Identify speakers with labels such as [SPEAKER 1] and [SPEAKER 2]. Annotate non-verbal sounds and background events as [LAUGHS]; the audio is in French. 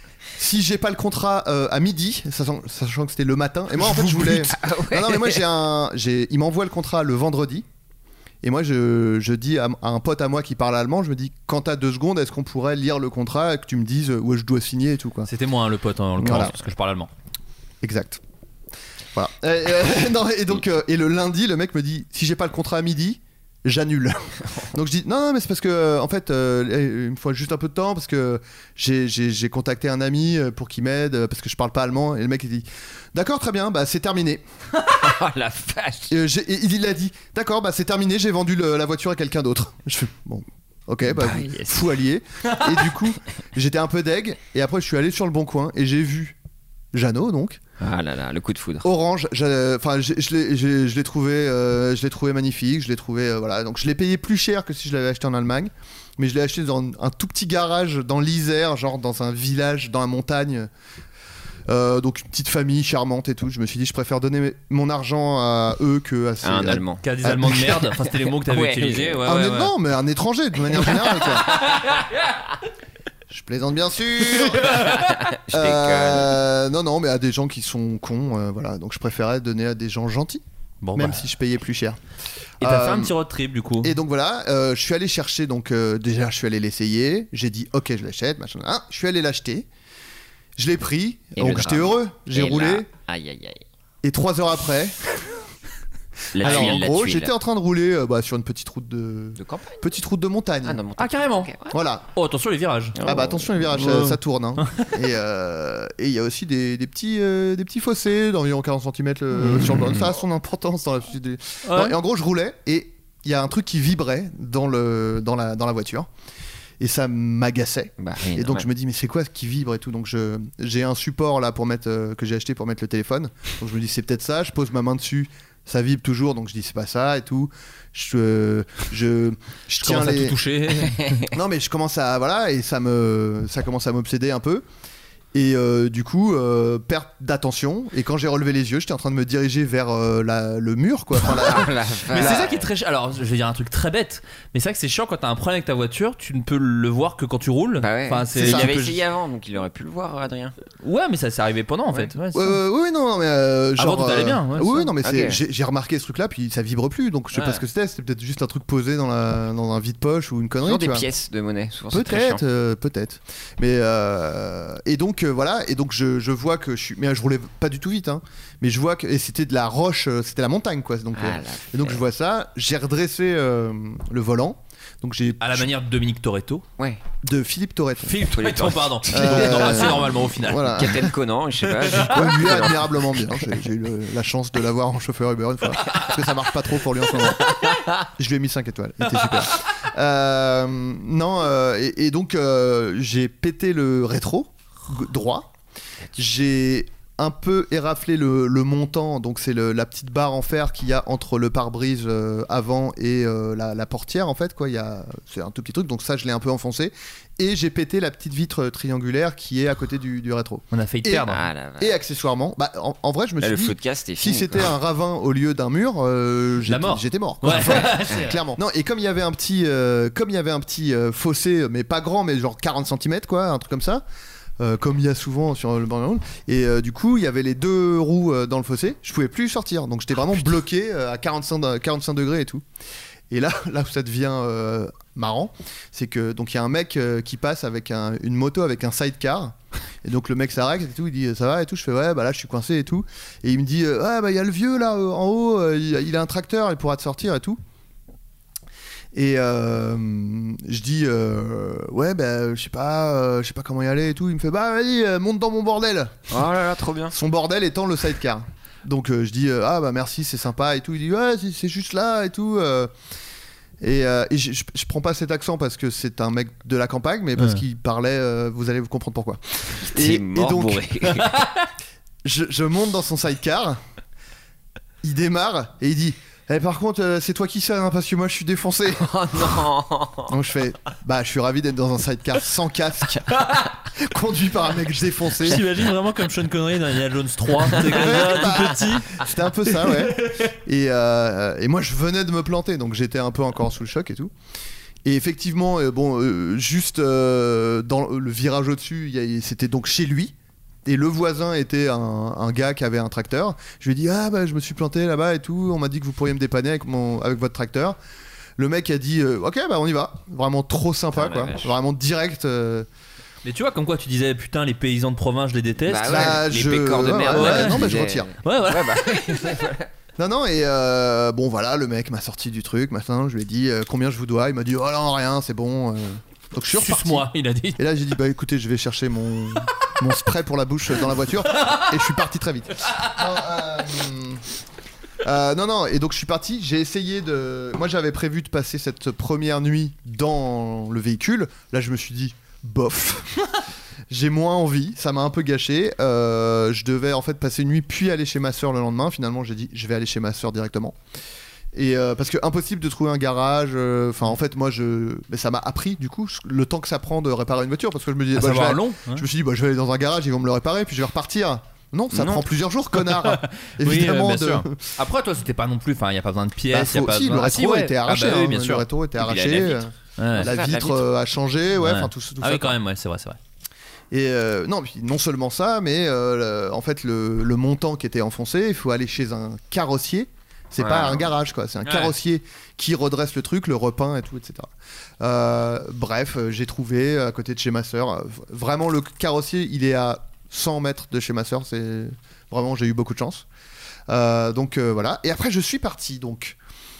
[SPEAKER 1] Si j'ai pas le contrat euh, à midi, sachant, sachant que c'était le matin, et moi en fait je voulais. Non, non, mais moi j'ai un. j'ai- Il m'envoie le contrat le vendredi, et moi je, je dis à, à un pote à moi qui parle allemand, je me dis quand t'as deux secondes, est-ce qu'on pourrait lire le contrat et que tu me dises euh, ouais, je dois signer et tout quoi.
[SPEAKER 2] C'était moi hein, le pote hein, en l'occurrence,
[SPEAKER 1] Voilà.
[SPEAKER 2] parce que je parle allemand.
[SPEAKER 1] Exact. Voilà. Euh, euh, [LAUGHS] non, et donc euh, et le lundi, le mec me dit si j'ai pas le contrat à midi, j'annule. [LAUGHS] donc je dis non, non mais c'est parce que euh, en fait euh, euh, il me faut juste un peu de temps parce que j'ai- j'ai j'ai contacté un ami euh, pour qu'il m'aide euh, parce que je parle pas allemand et le mec il dit d'accord très bien bah c'est terminé.
[SPEAKER 3] Oh
[SPEAKER 2] Ah,
[SPEAKER 3] la vache.
[SPEAKER 1] Et, euh, j'ai- et il a dit d'accord bah c'est terminé j'ai vendu le- la voiture à quelqu'un d'autre. Je fais bon. Ok, bah,
[SPEAKER 3] Bah, yes.
[SPEAKER 1] fou allié. Et du coup, j'étais un peu deg. Et après, je suis allé sur le bon coin et j'ai vu Jeannot, donc,
[SPEAKER 3] Ah là là, le coup de foudre.
[SPEAKER 1] Orange, je- enfin je, je l'ai- je- je l'ai trouvé, euh, je l'ai trouvé magnifique, je l'ai trouvé euh, voilà donc je l'ai payé plus cher que si je l'avais acheté en Allemagne, mais je l'ai acheté dans un tout petit garage dans l'Isère, genre dans un village dans la montagne, Euh, donc une petite famille charmante et tout. Je me suis dit je préfère donner mes- mon argent à eux que à ces-
[SPEAKER 3] Un
[SPEAKER 1] à-
[SPEAKER 3] Allemand.
[SPEAKER 2] Car des Allemands de merde, enfin, c'était les mots que t'avais
[SPEAKER 3] Ouais.
[SPEAKER 2] utilisés. Ouais,
[SPEAKER 1] un
[SPEAKER 2] ouais,
[SPEAKER 1] é-
[SPEAKER 2] ouais.
[SPEAKER 1] Non, Ah, mais un étranger de manière générale.
[SPEAKER 3] [LAUGHS]
[SPEAKER 1] quoi. Je plaisante bien sûr.
[SPEAKER 3] Je déconne.
[SPEAKER 1] Euh, non, non, mais à des gens qui sont cons, euh, voilà. Donc je préférais donner à des gens gentils,
[SPEAKER 2] Bon,
[SPEAKER 1] même
[SPEAKER 2] bah.
[SPEAKER 1] si je payais plus cher.
[SPEAKER 2] Et t'as fait
[SPEAKER 1] Euh,
[SPEAKER 2] un petit road trip du coup.
[SPEAKER 1] Et donc voilà, euh, je suis allé chercher, donc euh, déjà je suis allé l'essayer, j'ai dit ok je l'achète, machin, hein, je suis allé l'acheter, je l'ai pris,
[SPEAKER 3] Et
[SPEAKER 1] donc
[SPEAKER 3] le
[SPEAKER 1] j'étais
[SPEAKER 3] drame.
[SPEAKER 1] heureux, j'ai
[SPEAKER 3] Et
[SPEAKER 1] roulé,
[SPEAKER 3] là, Aïe aïe aïe.
[SPEAKER 1] et trois heures après,
[SPEAKER 3] La
[SPEAKER 1] alors
[SPEAKER 3] tuile,
[SPEAKER 1] en
[SPEAKER 3] la
[SPEAKER 1] gros
[SPEAKER 3] tuile.
[SPEAKER 1] j'étais en train de rouler euh, bah, sur une petite route de...
[SPEAKER 3] de campagne.
[SPEAKER 1] Petite route de montagne.
[SPEAKER 3] Ah non, mon
[SPEAKER 2] Ah, carrément.
[SPEAKER 1] Voilà.
[SPEAKER 2] Oh, attention les virages.
[SPEAKER 1] Ah bah attention les virages, ça, ça
[SPEAKER 2] [LAUGHS]
[SPEAKER 1] tourne. hein. et euh, et il y a aussi des, des petits, euh, des petits fossés d'environ 40 cm sur le Ça a son importance dans la suite des-
[SPEAKER 2] Mm. Ouais.
[SPEAKER 1] Non, et en gros, je roulais et il y a un truc qui vibrait dans, le, dans, la, dans la voiture. Et ça m'agaçait.
[SPEAKER 3] Bah,
[SPEAKER 1] Et donc je me dis mais c'est quoi ce qui vibre et tout donc je j'ai un support là pour mettre euh, que j'ai acheté pour mettre le téléphone donc je me dis c'est peut-être ça je pose ma main dessus ça vibre toujours donc je dis c'est pas ça et tout je euh, je, je
[SPEAKER 2] Je
[SPEAKER 1] tiens
[SPEAKER 2] commence à
[SPEAKER 1] les [LAUGHS]
[SPEAKER 2] tout toucher.
[SPEAKER 1] non mais je commence à voilà et ça me ça commence à m'obséder un peu Et euh, du coup, euh, perte d'attention. Et quand j'ai relevé les yeux, j'étais en train de me diriger vers euh, la- le mur,
[SPEAKER 3] Ah,
[SPEAKER 1] quoi.
[SPEAKER 3] [LAUGHS]
[SPEAKER 1] Enfin, la-
[SPEAKER 3] La
[SPEAKER 2] Mais
[SPEAKER 3] vache.
[SPEAKER 2] c'est ça qui est très. chi- Alors, je vais dire un truc très bête, mais c'est vrai que c'est chiant quand t'as un problème avec ta voiture, tu ne peux le voir que quand tu roules.
[SPEAKER 3] Bah ouais.
[SPEAKER 2] Enfin, c'est-
[SPEAKER 3] il
[SPEAKER 2] tu
[SPEAKER 3] avait
[SPEAKER 2] peux-
[SPEAKER 3] essayé avant, donc il aurait pu le voir, Adrien.
[SPEAKER 1] Ah
[SPEAKER 2] Ouais, mais ça s'est arrivé pendant en fait. Ouais, c'est
[SPEAKER 1] Ouais,
[SPEAKER 2] ça.
[SPEAKER 1] ouais, ouais, non, mais euh,
[SPEAKER 3] Ah
[SPEAKER 2] Avant,
[SPEAKER 1] genre.
[SPEAKER 2] tout allait bien, ouais,
[SPEAKER 1] oui,
[SPEAKER 2] ça.
[SPEAKER 1] oui, non, mais c'est-
[SPEAKER 3] Ok.
[SPEAKER 1] j'ai j'ai remarqué ce truc-là, puis ça vibre plus, donc je sais
[SPEAKER 2] Ouais.
[SPEAKER 1] pas ce que c'était. C'était peut-être juste un truc posé dans, la, dans un vide-poche ou une connerie.
[SPEAKER 3] Toujours
[SPEAKER 1] tu
[SPEAKER 3] des
[SPEAKER 1] vois.
[SPEAKER 3] pièces de monnaie, souvent c'est très chiant.
[SPEAKER 1] Peut-être, euh, peut-être. Mais euh, et donc euh, voilà, et donc je, je vois que je suis, mais euh, je roulais pas du tout vite, hein. Mais je vois que et c'était de la roche, euh, c'était la montagne quoi. Donc, euh,
[SPEAKER 3] Ah, la
[SPEAKER 1] et donc je vois ça, j'ai redressé euh, le volant. Donc j'ai
[SPEAKER 2] À la manière de Dominique Toretto.
[SPEAKER 3] Ouais.
[SPEAKER 1] de Philippe Torrette.
[SPEAKER 2] Philippe Toretto, pardon.
[SPEAKER 1] Euh,
[SPEAKER 2] Non, bah, c'est normalement au final.
[SPEAKER 1] Voilà.
[SPEAKER 3] Captain Conan, je sais pas. [LAUGHS] je-
[SPEAKER 1] Ouais, lui admirablement bien. J'ai- J'ai eu le- la chance de l'avoir en chauffeur Uber une fois. Parce que ça marche pas trop pour lui en ce moment. Je lui ai mis 5 étoiles. Il était super. Euh, non, euh, et, et donc euh, j'ai pété le rétro g- droit. J'ai un peu éraflé le, le montant, donc c'est le- la petite barre en fer qu'il y a entre le pare-brise euh, avant et euh, la, la portière en fait quoi. Il y a- c'est un tout petit truc, donc ça je l'ai un peu enfoncé et j'ai pété la petite vitre triangulaire qui est à côté du, du rétro.
[SPEAKER 2] On a failli
[SPEAKER 1] Et-
[SPEAKER 2] perdre.
[SPEAKER 3] Ah, la vache.
[SPEAKER 1] Et accessoirement, bah, en, en vrai, je me
[SPEAKER 3] Là,
[SPEAKER 1] suis
[SPEAKER 3] le
[SPEAKER 1] dit,
[SPEAKER 3] podcast est
[SPEAKER 1] si
[SPEAKER 3] fini.
[SPEAKER 1] c'était
[SPEAKER 3] quoi.
[SPEAKER 1] un ravin au lieu d'un mur, euh, j'étais
[SPEAKER 2] mort.
[SPEAKER 1] j'étais mort. [LAUGHS] quoi.
[SPEAKER 2] Ouais, [LAUGHS] c'est vrai.
[SPEAKER 1] Clairement. Non, et comme il y avait un petit, euh, comme il y avait un petit euh, fossé, mais pas grand, mais genre 40 cm, quoi, un truc comme ça. euh, comme il y a souvent sur le bord de la route. Et euh, du coup, il y avait les deux roues euh, dans le fossé. Je pouvais plus sortir. Donc j'étais vraiment bloqué euh, à 45, de- 45 degrés et tout. Et là, [LAUGHS] là où ça devient euh, marrant, c'est que donc il y a un mec euh, qui passe avec un- une moto avec un sidecar. Et donc le mec s'arrête et tout, il dit ça va et tout. Je fais ouais, bah là je suis coincé et tout. Et il me dit euh, ah bah il y a le vieux là euh, en haut, euh, il, il a un tracteur, il pourra te sortir et tout. Et euh, je dis euh, ouais bah je sais pas, euh, je sais pas comment y aller et tout. Il me fait bah vas-y euh, monte dans mon bordel.
[SPEAKER 3] Oh là là, trop bien.
[SPEAKER 1] Son bordel étant le sidecar. Donc euh, je dis euh, ah bah merci c'est sympa et tout. Il dit ouais c'est- c'est juste là et tout. euh. et, euh, et je, je- je prends pas cet accent parce que c'est un mec de la campagne, mais parce
[SPEAKER 2] Ouais.
[SPEAKER 1] qu'il parlait. euh, vous allez vous comprendre pourquoi.
[SPEAKER 3] [LAUGHS] T'es
[SPEAKER 1] Et- et
[SPEAKER 3] mort
[SPEAKER 1] donc-
[SPEAKER 3] bourré.
[SPEAKER 1] je, je monte dans son sidecar. Il démarre et il dit Eh, Par contre, euh, c'est toi qui sonne, hein, parce que moi je suis défoncé.
[SPEAKER 3] [LAUGHS] oh non.
[SPEAKER 1] Donc je fais Bah, je suis ravi d'être dans un sidecar sans casque,
[SPEAKER 3] [LAUGHS]
[SPEAKER 1] conduit par un mec défoncé.
[SPEAKER 2] J'imagine vraiment comme Sean Connery dans Indiana Jones [LAUGHS] 3, c'est comme ça, tout petit.
[SPEAKER 1] C'était un peu ça, ouais. Et, euh, et moi, je venais de me planter, donc j'étais un peu encore sous le choc et tout. Et effectivement, euh, bon, euh, juste euh, dans le virage au-dessus, il y a- c'était donc chez lui. Et le voisin était un, un gars qui avait un tracteur. Je lui ai dit Ah, bah, je me suis planté là-bas et tout. On m'a dit que vous pourriez me dépanner avec, mon, avec votre tracteur. Le mec a dit euh, Ok, bah, on y va. Vraiment trop sympa,
[SPEAKER 3] Putain, Ah, la
[SPEAKER 1] quoi.
[SPEAKER 3] vache.
[SPEAKER 1] Vraiment direct. euh,
[SPEAKER 2] Mais tu vois, comme quoi tu disais, putain, les paysans de province, je les déteste.
[SPEAKER 3] Bah
[SPEAKER 1] Bah,
[SPEAKER 3] ouais, les
[SPEAKER 1] je-
[SPEAKER 3] pécores de
[SPEAKER 1] ouais,
[SPEAKER 3] merde.
[SPEAKER 1] ouais,
[SPEAKER 3] là,
[SPEAKER 1] non,
[SPEAKER 3] tu
[SPEAKER 1] bah, je
[SPEAKER 3] disais.
[SPEAKER 1] retire.
[SPEAKER 2] Ouais, voilà.
[SPEAKER 3] Ouais, bah.
[SPEAKER 1] Non, non, et euh, bon, voilà, le mec m'a sorti du truc, machin. Je lui ai dit euh, combien je vous dois. Il m'a dit, oh non, rien, c'est bon. euh. Donc je suis reparti.
[SPEAKER 2] Suce-moi, il a dit.
[SPEAKER 1] Et là, j'ai dit, bah écoutez, je vais chercher mon, mon spray pour la bouche dans la voiture. Et je suis parti très vite. Non, euh, euh, non, non, et donc je suis parti. J'ai essayé de. Moi, j'avais prévu de passer cette première nuit dans le véhicule. Là, je me suis dit, bof. J'ai moins envie, ça m'a un peu gâché. Euh, je devais en fait passer une nuit puis aller chez ma soeur le lendemain. Finalement, j'ai dit je vais aller chez ma soeur directement. Et euh, parce que impossible de trouver un garage. euh, Enfin, en fait, moi, je, mais ça m'a appris du coup ce- le temps que ça prend de réparer une voiture parce que je me disais,
[SPEAKER 2] À
[SPEAKER 1] bah, je, vais-
[SPEAKER 2] savoir long. hein.
[SPEAKER 1] je me suis dit, bah, je vais aller dans un garage, ils vont me le réparer, puis je vais repartir. Non, ça
[SPEAKER 3] Non.
[SPEAKER 1] prend plusieurs jours, connard.
[SPEAKER 2] [LAUGHS] Oui,
[SPEAKER 1] Évidemment,
[SPEAKER 2] euh, bien
[SPEAKER 1] de-
[SPEAKER 2] sûr. Après, toi, c'était pas non plus. Enfin, il y a pas besoin de
[SPEAKER 1] Bah,
[SPEAKER 2] pièces.
[SPEAKER 1] faut-
[SPEAKER 2] y a pas
[SPEAKER 1] si, le
[SPEAKER 2] besoin- Ah,
[SPEAKER 1] rétro
[SPEAKER 2] si, ouais.
[SPEAKER 1] a été
[SPEAKER 2] Ah, bah
[SPEAKER 1] arraché.
[SPEAKER 2] oui,
[SPEAKER 1] hein,
[SPEAKER 2] bien sûr.
[SPEAKER 1] Le rétro a été
[SPEAKER 3] Et puis, la-
[SPEAKER 1] arraché.
[SPEAKER 3] la
[SPEAKER 1] euh,
[SPEAKER 3] vitre.
[SPEAKER 2] Ouais.
[SPEAKER 1] La
[SPEAKER 3] la
[SPEAKER 1] vitre
[SPEAKER 3] vitre.
[SPEAKER 1] euh, a changé, ouais,
[SPEAKER 2] Ouais.
[SPEAKER 1] enfin tout, ça- tout
[SPEAKER 2] Ah
[SPEAKER 1] ça.
[SPEAKER 2] oui,
[SPEAKER 1] quoi.
[SPEAKER 2] quand même, ouais, c'est vrai, c'est vrai.
[SPEAKER 1] Et euh, non, puis non seulement ça, mais euh, le- en fait, le, le montant qui était enfoncé, il faut aller chez un carrossier. C'est pas
[SPEAKER 3] Ouais.
[SPEAKER 1] un garage, quoi. C'est un
[SPEAKER 2] Ouais.
[SPEAKER 1] carrossier qui redresse le truc, le repeint et tout, etc. Euh, bref, euh, j'ai trouvé euh, à côté de chez ma sœur. euh, v- Vraiment, le carrossier, il est à 100 mètres de chez ma sœur. C'est vraiment, j'ai eu beaucoup de chance. Euh, donc euh, voilà. Et après, je suis parti. Donc,